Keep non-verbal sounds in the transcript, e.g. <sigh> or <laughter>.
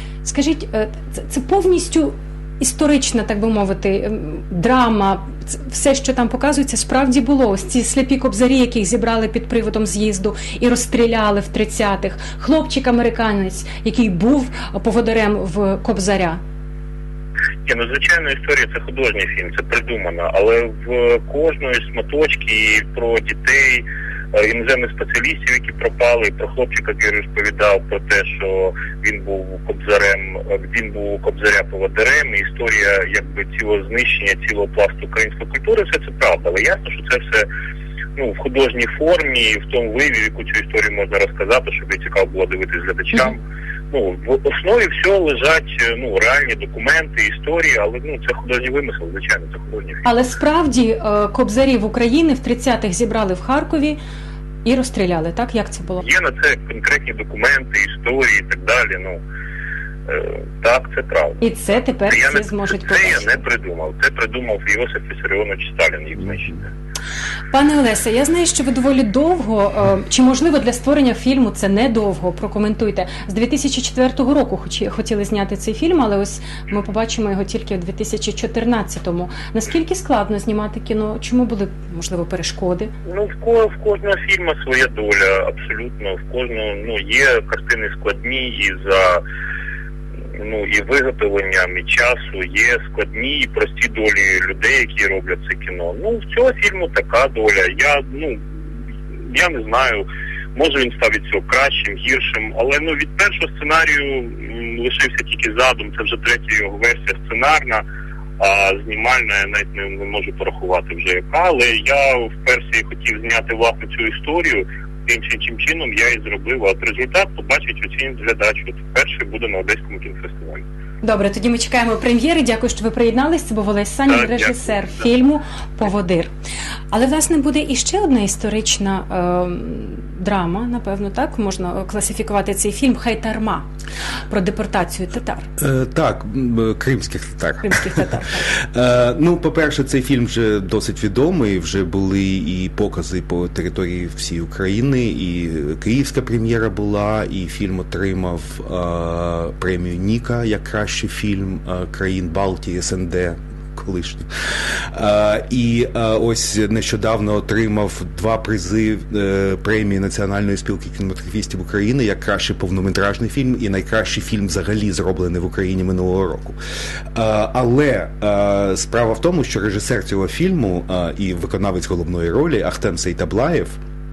Скажіть, е, це повністю історична, так би мовити, ем, драма. Все, що там показується, справді було. Ось ці сліпі кобзарі, яких зібрали під приводом з'їзду і розстріляли в 30-х. Хлопчик-американець, який був поводарем в кобзаря. Ні, ну звичайно, історія це художній фільм, це придумано, але в кожної шматочки про дітей, іноземних спеціалістів, які пропали, і про хлопчика, який розповідав про те, що він був кобзарем, е, він був кобзаря поводирем, і історія якби цілого знищення, цілого пласту української культури, все це правда. Але ясно, що це все. Ну, в художній формі, в тому вияві, яку цю історію можна розказати, щоб її цікаво було дивитись глядачам. Ну, в основі всього лежать е, ну, реальні документи, історії, але ну це художній вимисел, звичайно, це художній фільм. Але справді е, кобзарів України в 30-х зібрали в Харкові і розстріляли. Так як це було? Є на це конкретні документи, історії і так далі. Ну е, так, це правда. І це тепер Це я всі не зможуть це побачити. я не придумав. Це придумав Йосиф Вісаріонович Сталін їх знищити. Пане Олесе, я знаю, що ви доволі довго, е, чи можливо для створення фільму це недовго, прокоментуйте. З 2004 року хотіли зняти цей фільм, але ось ми побачимо його тільки в 2014-му. Наскільки складно знімати кіно? Чому були можливо перешкоди? Ну, в ко в кожного фільму своя доля, абсолютно. В кожного ну є картини складні і за ну і виготовленням, і часу є складні і прості долі людей, які роблять це кіно. Ну в цього фільму така доля. Я ну я не знаю. Може він став від цього кращим, гіршим, але ну від першого сценарію лишився тільки задум. Це вже третя його версія сценарна. А знімальна я навіть не, не можу порахувати вже яка, але я вперше хотів зняти власне цю історію. Іншим чим чином я і зробив. От результат побачить оцінюють глядач. От перший буде на Одеському кінофестивалі. Добре, тоді ми чекаємо прем'єри. Дякую, що ви приєдналися. Це був Олесь Санін, Так, режисер дякую. фільму Поводир. Але власне буде іще одна історична е, драма, напевно, так можна класифікувати цей фільм Хайтарма про депортацію татар, Е, так, е, кримських татар. кримських татар. <laughs> Е, ну, по-перше, цей фільм вже досить відомий. Вже були і покази по території всієї України, і київська прем'єра була, і фільм отримав е, премію Ніка як кращий фільм е, країн Балтії СНД. Колишній. Е, і е, ось нещодавно отримав два призи премії Національної спілки кінематографістів України як кращий повнометражний фільм і найкращий фільм взагалі зроблений в Україні минулого року. Але справа в тому, що режисер цього фільму і виконавець головної ролі Ахтем Сейтаблаєв